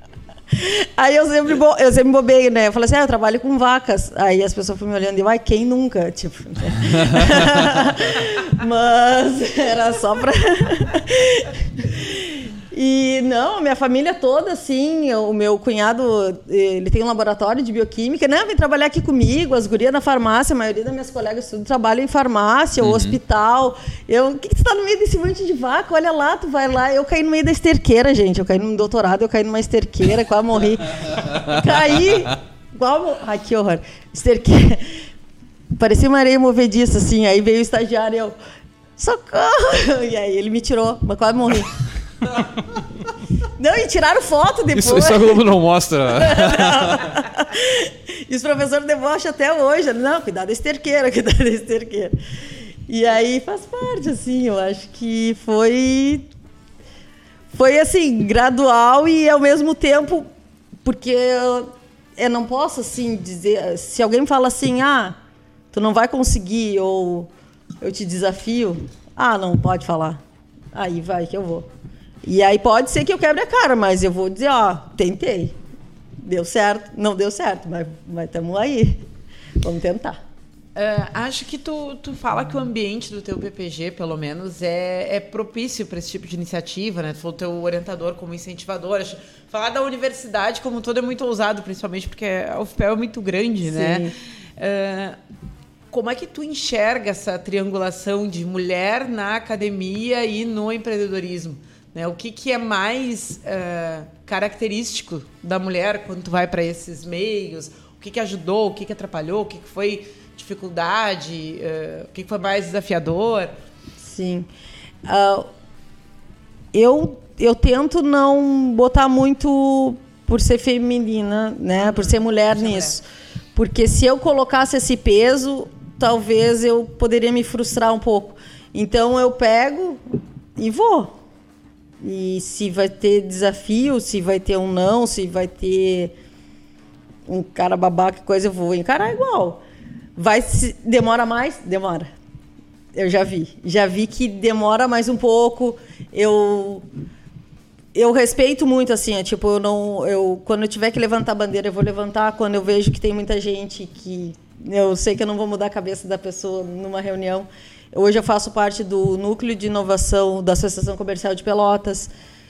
Aí eu sempre, eu sempre bobei, né? Eu falei assim, ah, eu trabalho com vacas. Aí as pessoas foram me olhando e, ai, quem nunca? Tipo, né? Mas era só pra... E não, minha família toda, assim, o meu cunhado, ele tem um laboratório de bioquímica, né? Vem trabalhar aqui comigo, as gurias na farmácia, a maioria das minhas colegas tudo trabalham em farmácia uhum. ou hospital. Eu, o que, que tu tá no meio desse monte de vaca? Olha lá, tu vai lá. Eu caí no meio da esterqueira, gente. Eu caí no doutorado, eu caí numa esterqueira, quase morri. caí, igual. Ai, que horror. Esterqueira. Parecia uma areia movediça, assim. Aí veio o estagiário e eu. Socorro! E aí ele me tirou, mas quase morri. Não, e tiraram foto depois. Isso, isso a Globo não mostra. não. E os professores debocham até hoje. Não, cuidado da esterqueira, cuidado da esterqueira. E aí faz parte, assim, eu acho que foi. Foi assim, gradual e ao mesmo tempo, porque eu não posso assim dizer. Se alguém me fala assim, ah, tu não vai conseguir, ou eu te desafio, ah, não pode falar. Aí vai que eu vou. E aí pode ser que eu quebre a cara, mas eu vou dizer, ó, tentei. Deu certo, não deu certo, mas estamos aí. Vamos tentar. Uh, acho que tu, tu fala que o ambiente do teu PPG, pelo menos, é, é propício para esse tipo de iniciativa, né? Tu falou teu orientador como incentivador. Acho, falar da universidade como um todo é muito ousado, principalmente porque a UFPEL é muito grande, né? Sim. né? Uh, como é que tu enxerga essa triangulação de mulher na academia e no empreendedorismo? Né? O que, que é mais uh, característico da mulher quando tu vai para esses meios? O que, que ajudou? O que, que atrapalhou? O que, que foi dificuldade? Uh, o que, que foi mais desafiador? Sim. Uh, eu, eu tento não botar muito por ser feminina, né? Por ser mulher por nisso. Mulher. Porque se eu colocasse esse peso, talvez eu poderia me frustrar um pouco. Então eu pego e vou. E se vai ter desafio, se vai ter um não, se vai ter um cara babaca, coisa, eu vou encarar igual. Vai se demora mais? Demora. Eu já vi. Já vi que demora mais um pouco. Eu eu respeito muito assim, é, tipo, eu não eu quando eu tiver que levantar a bandeira, eu vou levantar quando eu vejo que tem muita gente que eu sei que eu não vou mudar a cabeça da pessoa numa reunião. Hoje eu faço parte do núcleo de inovação da Associação Comercial de Pelotas.